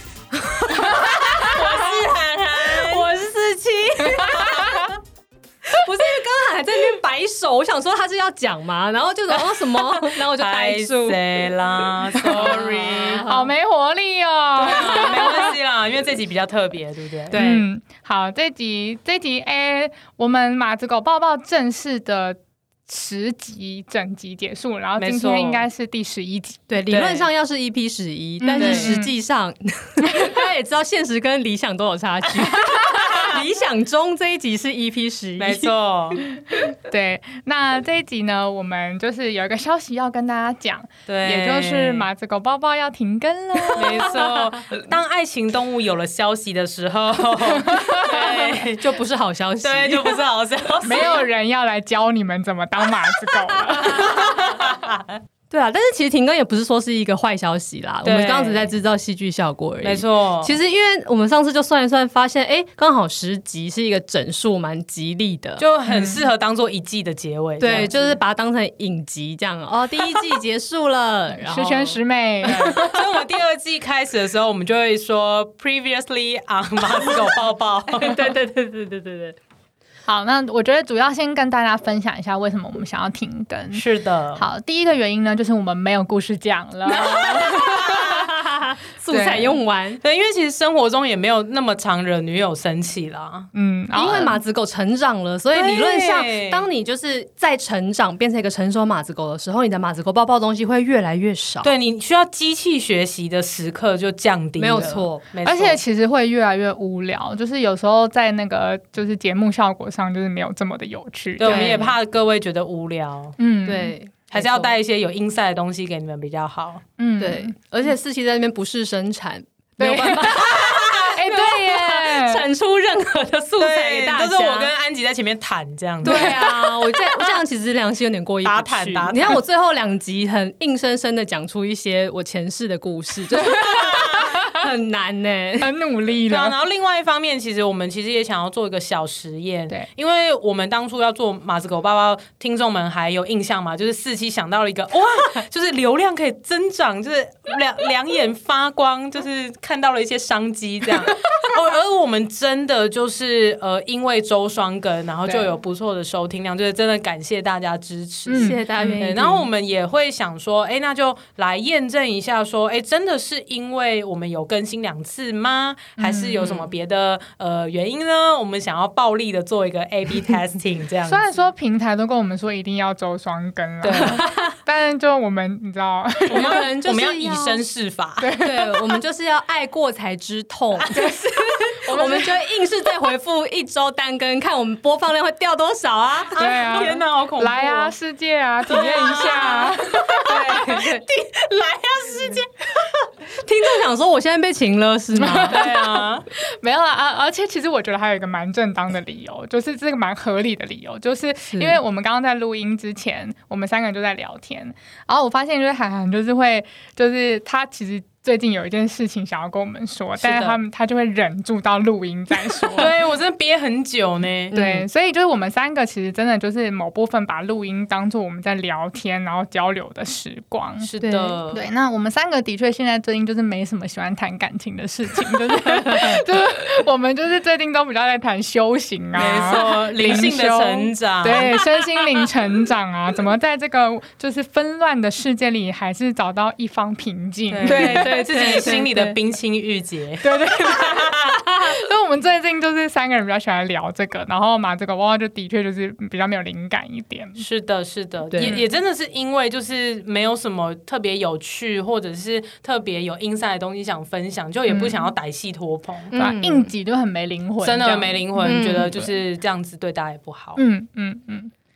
是涵 涵，我是四七。 不是，因为刚刚还在那边摆手，我想说他是要讲嘛，然后就说哦什么， 然后我就呆住。谁啦？Sorry，嗯 啊好没活力哦。没关系啦，因为这集比较特别，对不对？对，嗯，好，这集这集哎、我们马子狗抱抱正式的十集整集结束，然后今没错天应该是第十一集。对，理论上要是 EP 十一，但对是实际上 大家也知道现实跟理想都有差 距。理想中这一集是 EP 十一，没。错，对，那这一集呢，我们就是有一个消息要跟大家讲，对，也就是马子狗抱抱要停更了。没错，当爱情动物有了消息的 时候，对就不是 好消息，对，就不是好 消息。 没有人要来教你们怎么当马子狗 了。对啊，但是其实停更也不是说是一个坏消息啦，我对们刚刚只是在制造戏剧效果而已。没错，其实，因为我们上次就算一算，发现哎，诶刚好十集是一个整数，蛮吉利的。就很适合当做一季的结尾。这对，样子就是把它当成影集这样哦。第一季结束了， 然后十全十美，所以我们第二季开始的时候，我们就会说 previously on 马子狗抱抱。对对对对对对对，好，那我觉得主要先跟大家分享一下为什么我们想要停更。是的，好，第一个原因呢，就是我们没有故事讲 了。素材用完。对，因为其实生活中也没有那么常惹女友生气啦。嗯，然后因为马子狗成长了，所以理论上对，当你就是在成长，变成一个成熟马子狗的时候，你的马子狗抱抱东西会越来越少。，对你需要机器学习的时刻就降低了，没有错没错，而且其实会越来越无聊，就是有时候在那个就是节目效果上，就是没有这么的有趣。对，我们对也怕各位觉得无聊，嗯，，对，还是要没错带一些有 inside 的东西给你们比较好。嗯对，，而且四期在那边不是生产，没对有办法哎，对耶， 产出任何的素材给大家。都是我跟安吉在前面谈这样子。对 啊，我这我这样其实良心有点过意不去打 坦打坦你看我最后两集很硬生生的讲出一些我前世的故事， 就是很难呢、很努力对啊，了，然后另外一方面，其实我们其实也想要做一个小实验，对，因为我们当初要做马子狗爸爸，听众们还有印象吗？就是四期想到了一个哇， 就是流量可以增长，就是两两眼发光，就是看到了一些商机这样。 而而我们真的就是呃，因为周双更，然后就对有不错的收听量，就是真的感谢大家支持。嗯谢谢大家愿意对，听。然后我们也会想说，哎，那就来验证一下，说，哎，真的是因为我们有更新两次吗？还是有什么别的呃原因呢？我们想要暴力的做一个 A/B testing 这样子。虽然说平台都跟我们说一定要周双更对啊了，，但是就我们你知道，我们可能就是我们要以身试法。对，我们就是要爱过才知痛， 就是我们就硬是再回复一周单更，看我们播放量会掉多少啊。 对啊，天哪，好恐怖、哦来啊，！世界啊，体验一下啊，来啊，世界！听众想说，我现在被情了是 吗？对啊， 没有啦啊！而且其实我觉得还有一个蛮正当的理由， 就是这个蛮合理的理由，就是因为我们刚刚在录音之前，我们三个人就在聊天，然后我发现就是涵涵就是会，就是他其实最近有一件事情想要跟我们说，是的但是他们他就会忍住到录音再说。对我真的憋很久呢。对，所以就是我们三个其实真的就是某部分把录音当做我们在聊天然后交流的时光。是的，对，那我们三个的确现在最近就是没什么喜欢谈感情的事情，就是就是我们就是最近都比较在谈修行啊，没错，灵性的成 长，对，身心灵成长啊，怎么在这个就是纷乱的世界里，还是找到一方平静？对对，自己对心里的对冰清玉洁。对 对对，所以我们最近就是三个人比较喜欢聊这个，然后嘛，这个娃娃就的确就是比较没有灵感一点。是的，是的，对也也真的是因为就是没有什么特别有趣或者是特别有 inside 的东西想分享，就也不想要歹戏拖棚，对吧？嗯硬挤就很没灵魂，真这的样没灵魂，嗯觉得就是这样子对大家也不好。嗯嗯嗯。